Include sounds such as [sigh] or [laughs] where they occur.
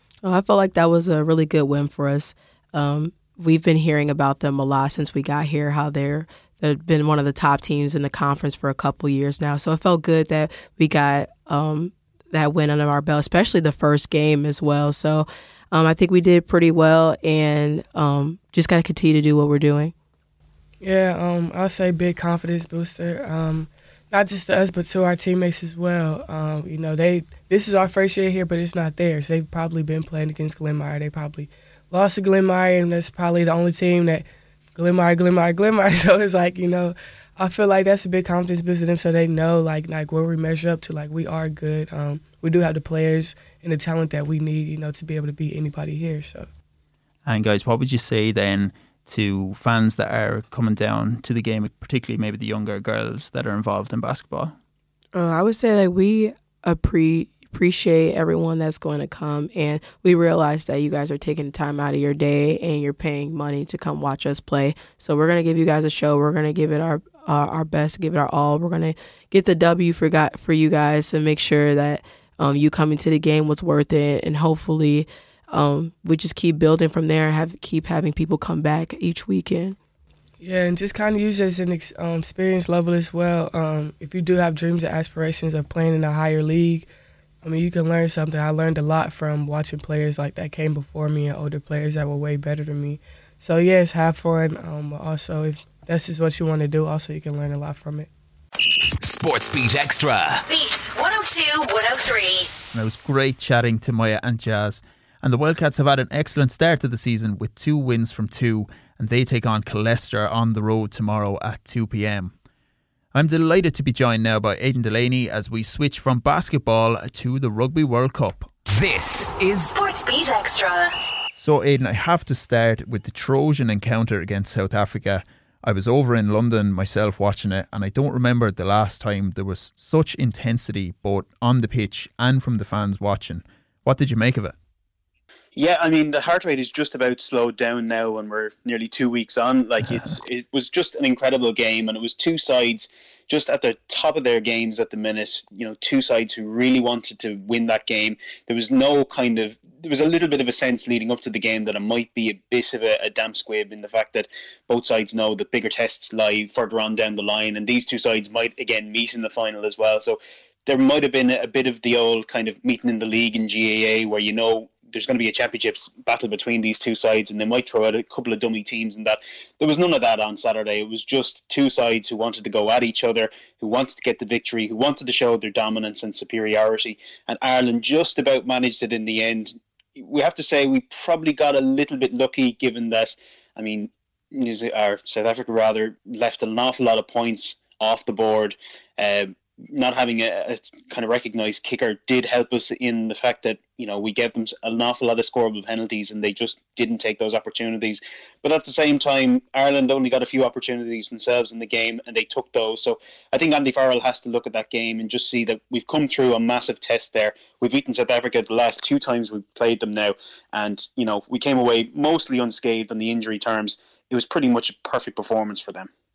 Oh, I felt like that was a really good win for us. Um, we've been hearing about them a lot since we got here, how they're they've been one of the top teams in the conference for a couple years now. So it felt good that we got um, that win under our belt, especially the first game as well. So um, I think we did pretty well, and um, just got to continue to do what we're doing. Yeah, um, I'll say big confidence booster. Um, not just to us, but to our teammates as well. Um, you know, they this is our first year here, but it's not theirs. They've probably been playing against Glanmire. They probably lost to Glanmire, and that's probably the only team that Glanmire, Glanmire, Glanmire. [laughs] So it's like you know, I feel like that's a big confidence boost to them, so they know like like where we measure up to. Like we are good. Um, we do have the players and the talent that we need, you know, to be able to beat anybody here. So. And guys, what would you say then? To fans that are coming down to the game, particularly maybe the younger girls that are involved in basketball? Uh, I would say that we appre- appreciate everyone that's going to come, and we realize that you guys are taking time out of your day and you're paying money to come watch us play. So we're gonna give you guys a show. We're gonna give it our our best, give it our all. We're gonna get the W for got for you guys to make sure that um, you coming to the game was worth it, and hopefully um, we just keep building from there. Have keep having people come back each weekend. Yeah, and just kind of use it as an ex- um, experience level as well. Um, if you do have dreams and aspirations of playing in a higher league, I mean, you can learn something. I learned a lot from watching players like that came before me and older players that were way better than me. So yes, have fun. Um, also, if this is what you want to do, also you can learn a lot from it. Sports Beat Extra. Beat 102 103. And it was great chatting to Myia and Jazz. And the Wildcats have had an excellent start to the season with two wins from two, and they take on Killester on the road tomorrow at 2 pm. I'm delighted to be joined now by Aidan Delaney as we switch from basketball to the Rugby World Cup. This is Sports Beat Extra. So, Aidan, I have to start with the Trojan encounter against South Africa. I was over in London myself watching it, and I don't remember the last time there was such intensity both on the pitch and from the fans watching. What did you make of it? Yeah, I mean the heart rate is just about slowed down now, and we're nearly two weeks on. Like it's it was just an incredible game, and it was two sides just at the top of their games at the minute. You know, two sides who really wanted to win that game. There was no kind of there was a little bit of a sense leading up to the game that it might be a bit of a, a damp squib in the fact that both sides know that bigger tests lie further on down the line, and these two sides might again meet in the final as well. So there might have been a bit of the old kind of meeting in the league in GAA where you know there's going to be a championships battle between these two sides, and they might throw out a couple of dummy teams. And that there was none of that on Saturday. It was just two sides who wanted to go at each other, who wanted to get the victory, who wanted to show their dominance and superiority. And Ireland just about managed it in the end. We have to say we probably got a little bit lucky, given that I mean, our South Africa rather left an awful lot of points off the board. Um, not having a, a, kind of recognized kicker did help us in the fact that you know we gave them an awful lot of scoreable penalties and they just didn't take those opportunities. But at the same time, Ireland only got a few opportunities themselves in the game and they took those. So I think Andy Farrell has to look at that game and just see that we've come through a massive test there. We've beaten South Africa the last two times we've played them now, and you know we came away mostly unscathed on the injury terms. It was pretty much a perfect performance for them